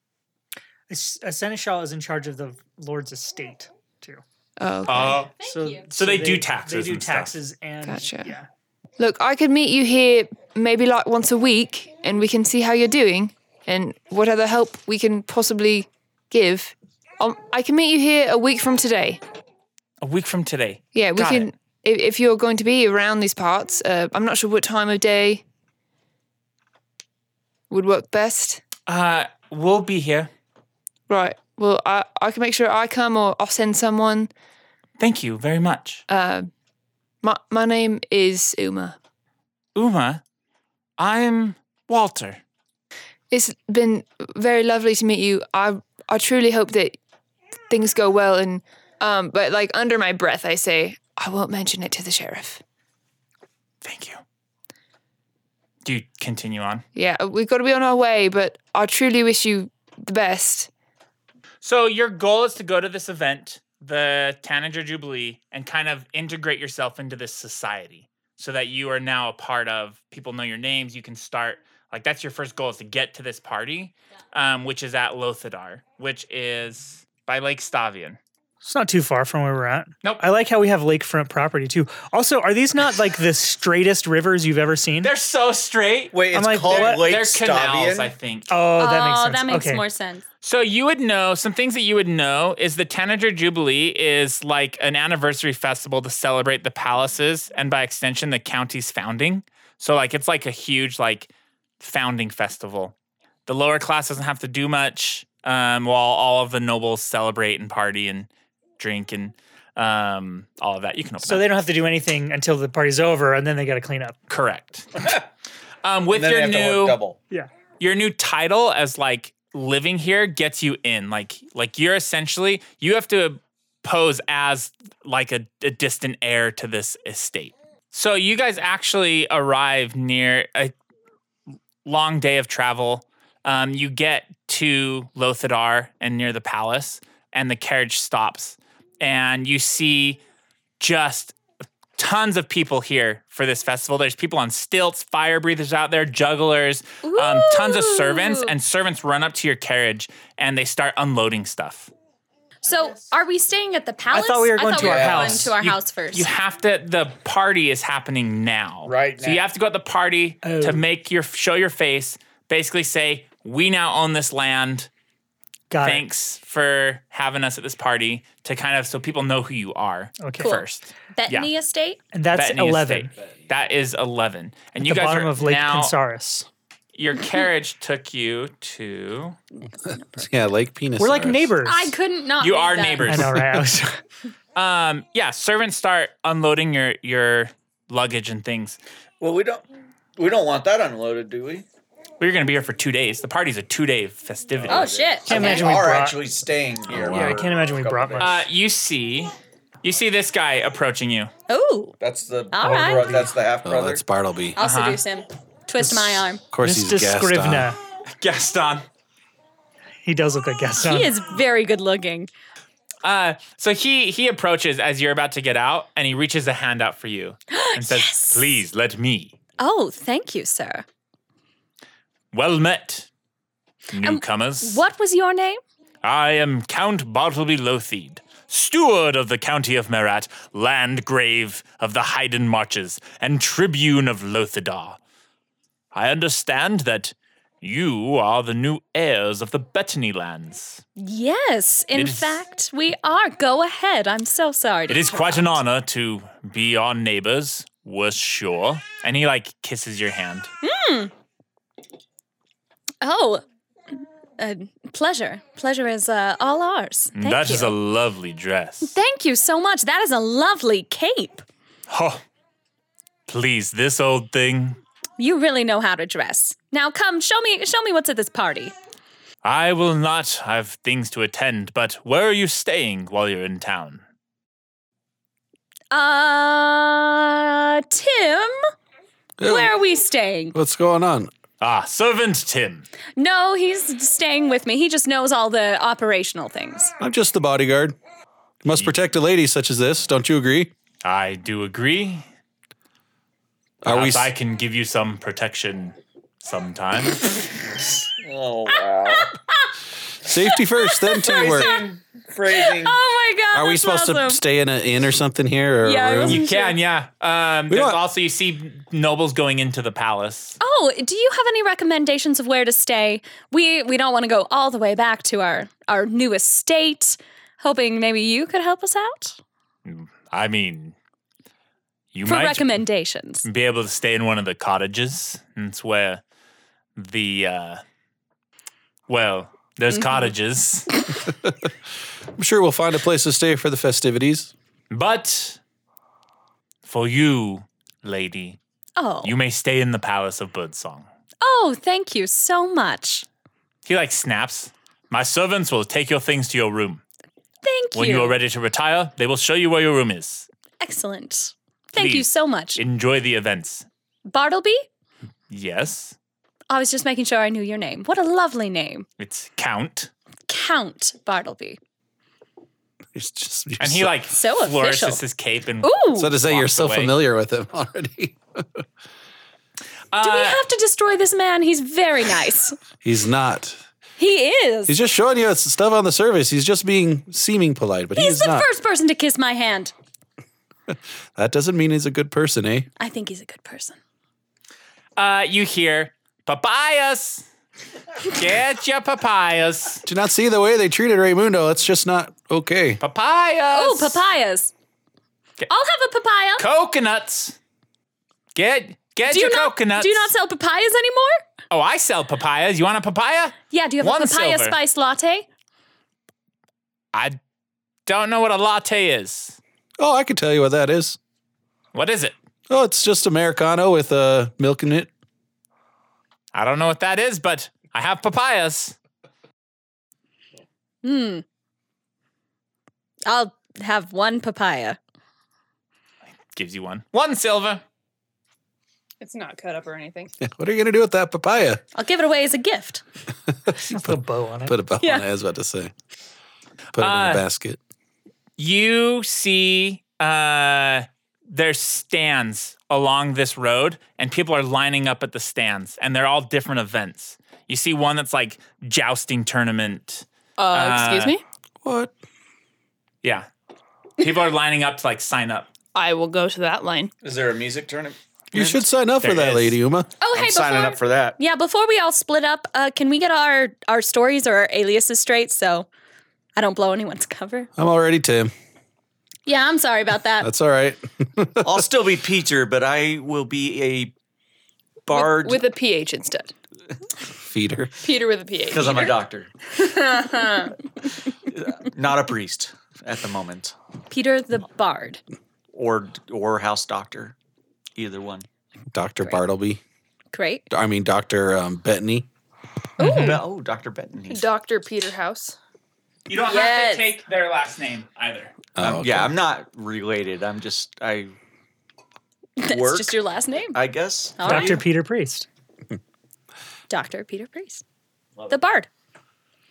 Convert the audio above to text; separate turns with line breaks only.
A s- a uh, seneschal is in charge of the lord's estate too.
Oh, okay.
Uh,
so,
they do taxes
They do
and stuff.
taxes and
Gotcha.
yeah.
Look, I could meet you here maybe like once a week and we can see how you're doing and what other help we can possibly give. Um, I can meet you here a week from today.
A week from today.
Yeah, we
Got
can.
it.
If, if you're going to be around these parts, uh, I'm not sure what time of day would work best.
Uh, we'll be here.
Right. Well, I, I can make sure I come or I'll send someone.
Thank you very much.
Uh, my, my name is Uma.
Uma, I'm Walter.
It's been very lovely to meet you. I I truly hope that things go well and um but like under my breath I say I won't mention it to the sheriff.
Thank you. Do you continue on?
Yeah, we've got to be on our way, but I truly wish you the best.
So your goal is to go to this event, the Tanager Jubilee, and kind of integrate yourself into this society so that you are now a part of people know your names, you can start like that's your first goal is to get to this party, um, which is at Lothidar, which is by Lake Stavian.
It's not too far from where we're at.
Nope.
I like how we have lakefront property too. Also, are these not like the straightest rivers you've ever seen?
They're so straight.
Wait,
I'm
it's
like,
called
They're,
Lake
they're canals,
Stavian?
I think.
oh, that makes
oh,
sense.
that makes
okay.
more sense.
So you would know some things that you would know is the Tanager Jubilee is like an anniversary festival to celebrate the palaces and by extension the county's founding. So like it's like a huge like founding festival. The lower class doesn't have to do much um, while all of the nobles celebrate and party and drink and um, all of that. You can open
So
up.
they don't have to do anything until the party's over, and then they got to clean up.
correct. um, with
And then they
your
have to work
new
double.
Yeah.
your new title as like living here gets you in like like you're essentially you have to pose as like a, a distant heir to this estate so you guys actually arrive near a long day of travel um, you get to lothidar and near the palace and the carriage stops and you see just tons of people here for this festival. There's people on stilts, fire breathers out there, jugglers, um, tons of servants,
Ooh.
and servants run up to your carriage and they start unloading stuff.
So, are we staying at the palace?
thought we were going to our
going
house.
to our
You-
house first.
You have to. The party is happening now.
Right
So you
now.
have to go at the party
Oh.
to make your show your face. Basically, say we now own this land.
Got
Thanks for having us at this party to kind of so people know who you are
Okay. Cool.
first.
Bettany
yeah.
Estate.
it. And that's
Bettany
eleven.
Estate. That is eleven. And you
the
guys
bottom
are
of Lake
now.
Kinsaris.
Your carriage took you to.
Yeah, Lake Penis.
We're like neighbors.
I couldn't not.
You
read
are
that.
neighbors.
I know, right? I was-
Um, yeah, servants start unloading your your luggage and things.
Well, we don't we don't want that unloaded, do we?
We're gonna be here for two days. The party's a two day festivity.
Oh shit.
Can't
Okay.
We
imagine we
are
brought-
actually staying here.
yeah, I
for
can't imagine we
a couple
brought
days.
much.
Uh, you see, you see this guy approaching you.
Ooh.
That's the
All right.
bro- that's the half
Oh,
brother.
that's Bartleby.
I'll
Uh-huh.
seduce him. Twist my arm.
Of course,
Mr.
he's Gaston.
Scrivener.
Gaston.
He does look like Gaston.
Uh-huh.
He is very good looking.
Uh, so he he approaches as you're about to get out, and he reaches a hand out for you and says, "Please let me."
Oh, thank you, sir.
Well met, newcomers.
What was your name?
I am Count Bartleby Lothied, steward of the county of Merat, land grave of the Haydn Marches, and tribune of Lothidar. I understand that you are the new heirs of the Bettany lands.
Yes, in
It is-
fact, we are. Go ahead. I'm so sorry. To
It is quite an
interrupt.
honor to be our neighbors, was sure. And he like kisses your hand.
Oh, uh, pleasure. Pleasure is uh, all ours. Thank
That is
you.
a lovely dress.
Thank you so much. That is a lovely cape.
Oh, please, this old thing.
You really know how to dress. Now come, show me, show me what's at this party.
I will not. I've things to attend, but where are you staying while you're in town?
Uh, Tim, where are we staying?
What's going on?
Ah, servant Tim.
No, he's staying with me. He just knows all the operational things.
I'm just the bodyguard. Must protect a lady such as this. Don't you agree?
I do agree.
Are we?
Perhaps I can give you some protection sometime.
Safety first, then teamwork.
Phrasing.
Oh my god!
Are we
that's
supposed
awesome.
to stay in an inn or something here? Or
Yeah, I
a room?
was-
you can, yeah. Um,
We
there's
don't-
also, you see nobles going into the palace.
Oh, do you have any recommendations of where to stay? We we don't want to go all the way back to our our new estate. Hoping maybe you could help us out
I mean, you
for
might Mm.
recommendations.
be able to stay in one of the cottages. And It's where the, uh, well, there's
Mm-hmm.
cottages,
I'm sure we'll find a place to stay for the festivities.
but for you, lady,
Oh,
you may stay in the palace of Birdsong.
oh, thank you so much.
He like snaps. My servants will take your things to your room.
Thank
When you are ready to retire, they will show you where your room is.
Excellent. Thank you
Please.
so much,
Enjoy the events.
Bartleby.
Yes,
I was just making sure I knew your name. What a lovely name,
it's Count.
Count Bartleby.
It's just, you're
And
so-
he like
So
flourishes
official.
his cape and
Ooh,
So to say, you're
walks
so
away.
familiar with him already.
do we
Uh,
have to destroy this man? He's very nice.
He's not.
he is.
He's just showing you stuff on the surface. He's just being seeming polite, but
He's
he's
the
not.
first person to kiss my hand.
That doesn't mean he's a good person, eh?
I think he's a good person.
uh, you hear papayas. Get your papayas.
Do you not see the way they treated Raymundo? That's just not okay.
Papayas.
Oh, papayas. I'll have a papaya.
Coconuts. Get get
do you
your
not
coconuts.
do you not sell papayas anymore?
oh, I sell papayas. You want a papaya?
Yeah, do you have
One
a papaya
silver.
spice latte?
I don't know what a latte is.
Oh, I can tell you what that is.
What is it?
Oh, it's just Americano with uh, milk in it.
I don't know what that is, but I have papayas.
Hmm. I'll have one papaya.
Gives you one. One silver.
It's not cut up or anything.
What are you going to do with that papaya?
I'll give it away as a gift.
Put a bow on it.
Put a bow
Yeah.
on it, I was about to say. Put it in
Uh,
a basket.
you see uh there's stands along this road and people are lining up at the stands and they're all different events you see one that's like jousting tournament
Uh, excuse
Uh,
me?
What?
yeah people are lining up to like sign up
I will go to that line.
Is there a music tournament?
You should sign up for
There
that,
is.
Lady Uma.
Oh,
I'm
hey, before
signing up for that.
Yeah, before we all split up, uh, can we get our our stories or our aliases straight so I don't blow anyone's cover?
I'm already Tim.
Yeah, I'm sorry about
Uh,
that.
That's all right.
I'll still be Peter, but I will be a bard
With a PH instead.
Feeder.
Peter with a PH.
because I'm a doctor. Not a priest at the moment,
Peter the Bard.
or or house doctor, either one.
Dr. Bartleby.
Great.
I mean, Dr. Um, Bettany.
Be- oh, Doctor Bettany.
Dr. Peter House.
you don't
have to Yes. take
their last name either
Um,
Oh, okay.
Yeah, I'm not related. I'm just I
That's
work.
just your last name.
I guess.
All right.
Dr. Peter Priest.
Dr. Peter Priest. The Bard.